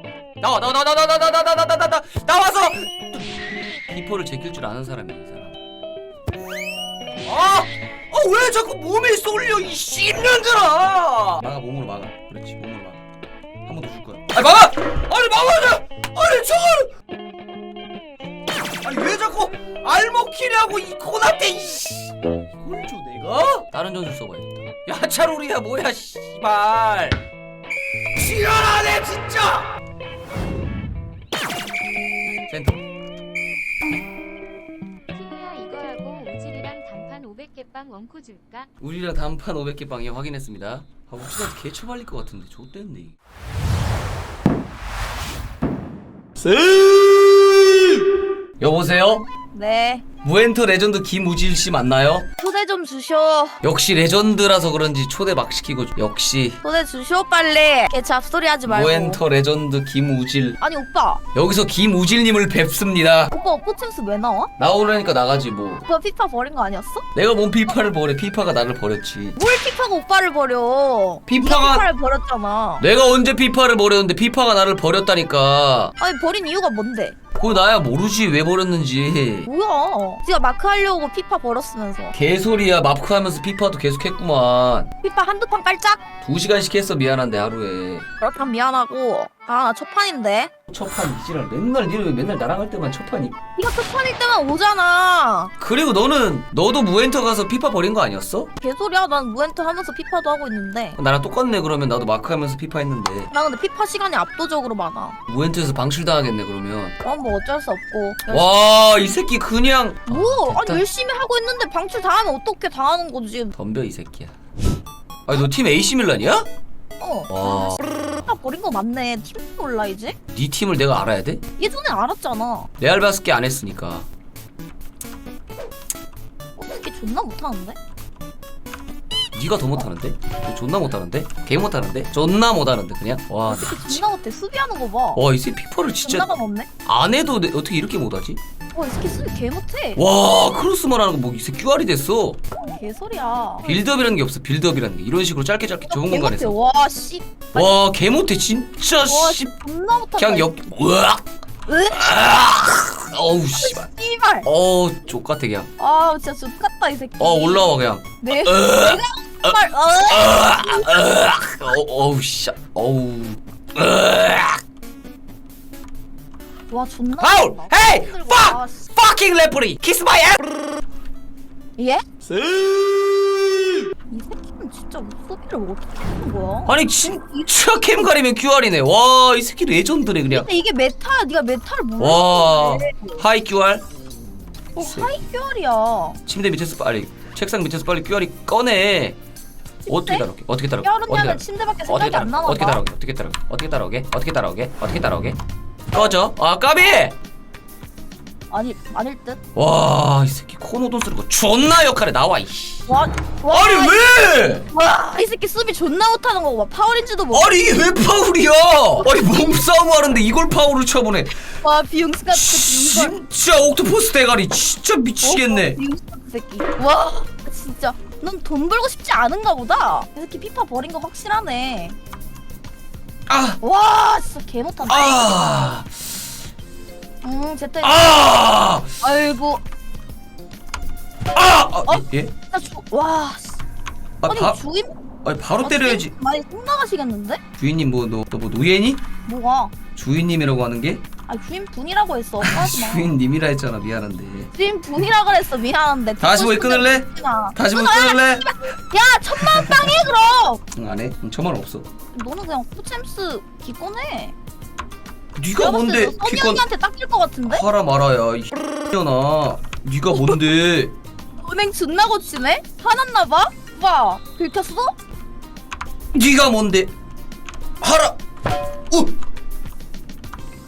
나와 나와 나와 나와 나와 나와 나와 나와 나와 나와 나와서 히포를 제낄 줄 아는 사람이야 이 사람 아! 아왜 자꾸 몸에 쏠려 이 씹는들아 막아 몸으로 막아 그렇지 몸으로 막아 한 번 더 줄 거야 아니 막아! 아니 막아야 아니 저걸 아니 왜 자꾸 알먹히냐고 이 코나테 이씨 내가? 다른 전술 써봐야겠다 야 차로리야 뭐야 씨발 지랄하네 진짜 센터 티우야 이거 하고 우질이랑 단판 500개 빵 원코 줄까? 우리랑 단판 500개 빵에 확인했습니다 아 혹시나 개처 발릴 것 같은데 좆됐네 여보세요? 네. 무엔터 레전드 김우질 씨 맞나요? 초대 좀 주쇼. 역시 레전드라서 그런지 초대 막 시키고 역시 초대 주쇼 빨리. 걔 잡소리 하지 말고. 무엔터 레전드 김우질 아니 오빠. 여기서 김우질님을 뵙습니다 오빠 오프챔스 왜 나와? 나오려니까 나가지 뭐 오빠 피파 버린 거 아니었어? 내가 뭔 피파를 버려 피파가 나를 버렸지 뭘 피파가 오빠를 버려? 피파가- 네가 피파를 버렸잖아. 내가 언제 피파를 버렸는데 피파가 나를 버렸다니까 아니 버린 이유가 뭔데? 그거 나야 모르지 왜 버렸는지 뭐야? 네가 마크 하려고 피파 버렸으면서. 개소리야 마크 하면서 피파도 계속 했구만 피파 한두 판 깔짝? 두 시간씩 했어 미안한데 하루에 그렇다면 미안하고. 아 나 첫판인데. 첫판 이지랄 맨날 니는 왜 맨날 나랑 할 때만 첫판이 네가 첫판일 때만 오잖아. 그리고 너는 너도 무엔터 가서 피파 버린 거 아니었어? 개소리야. 난 무엔터 하면서 피파도 하고 있는데. 나랑 똑같네 그러면 나도 마크 하면서 피파 했는데 나 근데 피파 시간이 압도적으로 많아. 무엔터에서 방출당하겠네 그러면 그럼 뭐 어쩔 수 없고. 와 이 새끼 그냥 뭐? 아, 아니 됐다. 열심히 하고 있는데 방출 당하면 어떻게 당하는 거지? 덤벼 이 새끼야 아니 너 팀 AC 밀란이야? 어. 와. 아 버린 거 맞네. 팀 몰라 이제? 네 팀을 내가 알아야 돼? 예전에 알았잖아. 레알 바스케 안 했으니까 어떻게 존나 못하는데? 네가 더 못하는데? 너 존나 못하는데? 개 못하는데? 존나 못하는데 그냥? 와, 어떻게 존나 못해? 수비하는 거 봐. 와, 이 새끼 피퍼를 진짜 존나가 없네. 안 해도 내- 어떻게 이렇게 못하지? 어, 이 새끼 수비 개 못해. 와, 크로스만 하는 거뭐 이 새끼 QR이 됐어. 어, 개소리야. 빌드업이라는 게 없어. 빌드업이라는 게 이런 식으로 짧게 짧게 좁은 개 못해. 공간에서. 와 씨. 와, 개 못해 진짜 와 씨. 씨. 존나 못한다. 그냥 옆, 으악, 으? 어우 씨발. 씨발. 어, 족같아 그냥. 아 진짜 족같다 이 새끼. 어, 올라와 그냥. 네. 으악, 정말. 어. 으악, 으악. 어, 어우 씨. 어우. 으악. 와 존나. 파울! 못한다. 헤이! 힘들고. 팍! 아, 씨. Fucking referee! Kiss my ass! 예? 이 새끼는 진짜 수비를 어떻게 하는 거야? 아니 진짜 캠 가리면 QR이네. 와, 이 새끼 레전드네 그냥. 근데 이게 메타야. 네가 메타를. 와, 하이 QR. 어, 하이 큐얼이야. 침대 밑에서 빨리 책상 밑에서 빨리 QR이 꺼내. 어떻게 따라오게? 어떻게 따라오게? 어떻게 뼈는냐는 따라? 침대밖에 어떻게 생각이 안 따라? 나나 어떻게 봐. 따라오게? 어떻게 따라오게? 어떻게 따라오게? 어떻게 따라오게? 어떻게 따라오게? 꺼져. 아, 까비! 아니 아닐 듯. 와, 이 새끼 코노돈 쓰는 거 존나 역할에 나와 이씨. 와, 와, 아니 왜? 와, 이 새끼 수비 존나 못하는 거고 막 파울인지도 모르. 아니 이게 왜 파울이야? 아니 몸싸움 하는데 이걸 파울을 쳐보네. 와 비용스 같은 이걸. 진짜 옥토퍼스 대가리 진짜 미치겠네. 비용스 새끼. 와, 진짜. 넌 돈 벌고 싶지 않은가 보다. 이 새끼 피파 버린 거 확실하네. 아, 와, 개 못한다. 아, 음, 제때. 아, 아이고, 아, 아, 어? 예? 진짜 주. 와, 씨. 아, 아니 바, 주임 아니 바로 때려야지. 많이 똥나가시겠는데? 주인님 뭐 너 너 뭐 노예니? 뭐가? 주인님이라고 하는 게? 아 주임 분이라고 했어. 하지 마. 주인님이라 했잖아 미안한데. 주임 분이라 그랬어. 미안한데. 다시 뭐 듣고 싶은데 끊을래? 듣지 마. 다시 뭐 끊어야 끊을래? 야 천만 원 빵해 그럼. 응, 안 해. 응, 저만 없어. 너는 그냥 포챔스 기권해. 네가 뭔데 기권 선영이한테 닦일 것 같은데? 하라 말아야 이 년아. 네가 뭔데? 은행 존나 고치네? 화났나 봐? 오빠 긁혔어? 네가 뭔데? 하라. 우.